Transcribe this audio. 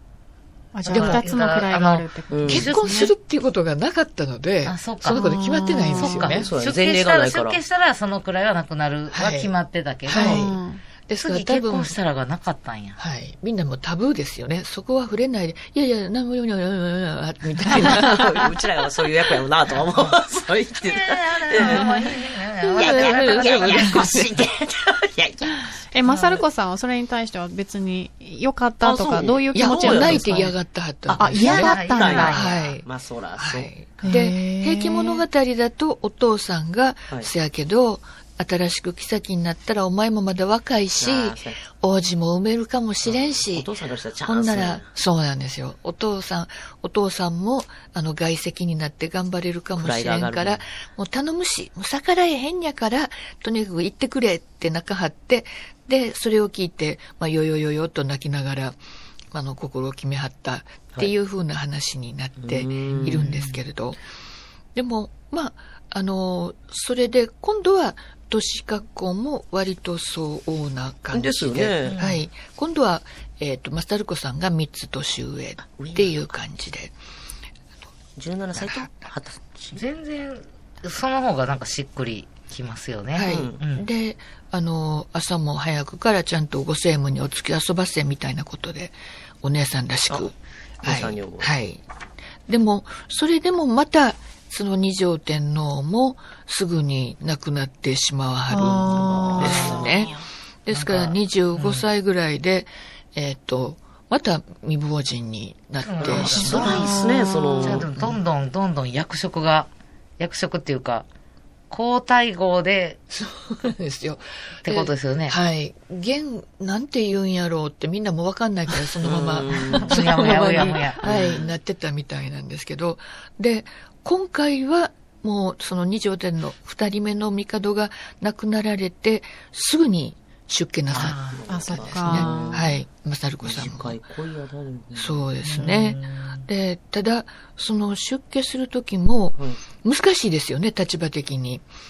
あ、じゃでもあ二つの位があるってことうん結婚するっていうことがなかったので、あそそうかのこと決まってないんでそすっよか。ね。そうや出ね前例家しがたら、ないか出ら家したらそのくらいはなくなるは決まってたけど、はいはいうんですから次多結分婚、したらがなかったんや。はい。みんなもうタブーですよね。そこは触れないで、いやいや、何も言うのよ、み たいな。うちらがそういう役やろうなとは思う。そう言っていやいやいやいやいやしいで。いやいや。え、まさるこさんはそれに対しては別に良かったとあそか、うどういうい気や、持もちうな泣んでいすてかね嫌がったはったんあ、ですよ嫌ねがったんだ。はい。 まあそら、はそう。い。へでー、平家物語だとお父さんが、はいせやけど、新しく妃になったらお前もまだ若いしあーそうや、王子も産めるかもしれんし、お父さんからしたらチほャんンスなや。ら、そうなんですよ。お父さん、お父さんも、あの、外籍になって頑張れるかもしれ位がん上かがるらね、もう頼むし、もう逆らえへんやから、とにかく行ってくれって中張って、で、それを聞いて、まあ、よよよよと泣きながら、あの、心を決めはったっていう風な話になっているんですけれど。でも、まあ、あの、それで、今度は、都市学校も割と相応な感じで。ですよねはい。今度は、えっ、と、マスタルコさんが3つ年上っていう感じで。 17歳と二十歳。全然、その方がなんかしっくりきますよね。はい、うんで、あの、朝も早くからちゃんとご専務にお付き遊ばせみたいなことで、お姉さんらしく。あお姉さはんい女房。はい。でも、それでもまた、その二条天皇もすぐに亡くなってしまわはるんですね。ですから25歳ぐらいで、えっ、と、また未亡人になってしまう。辛いっすね、そじゃあでの。もどんどんどんどん役職が、役職っていうか、交代号で、そうですよ。ってことですよねはい。現、なんて言うんやろうってみんなもわかんないから、そのまま、そむやのまむまやに、むやむやはい、なってたみたいなんですけど、で、今回は、もう、その二条天の二人目の帝が亡くなられて、すぐに出家なさっあ、そったんですね。か。はい。正子さんも短。い恋やな、でもそうですね。で、ただ、その出家する時も、難しいですよね、立場的に。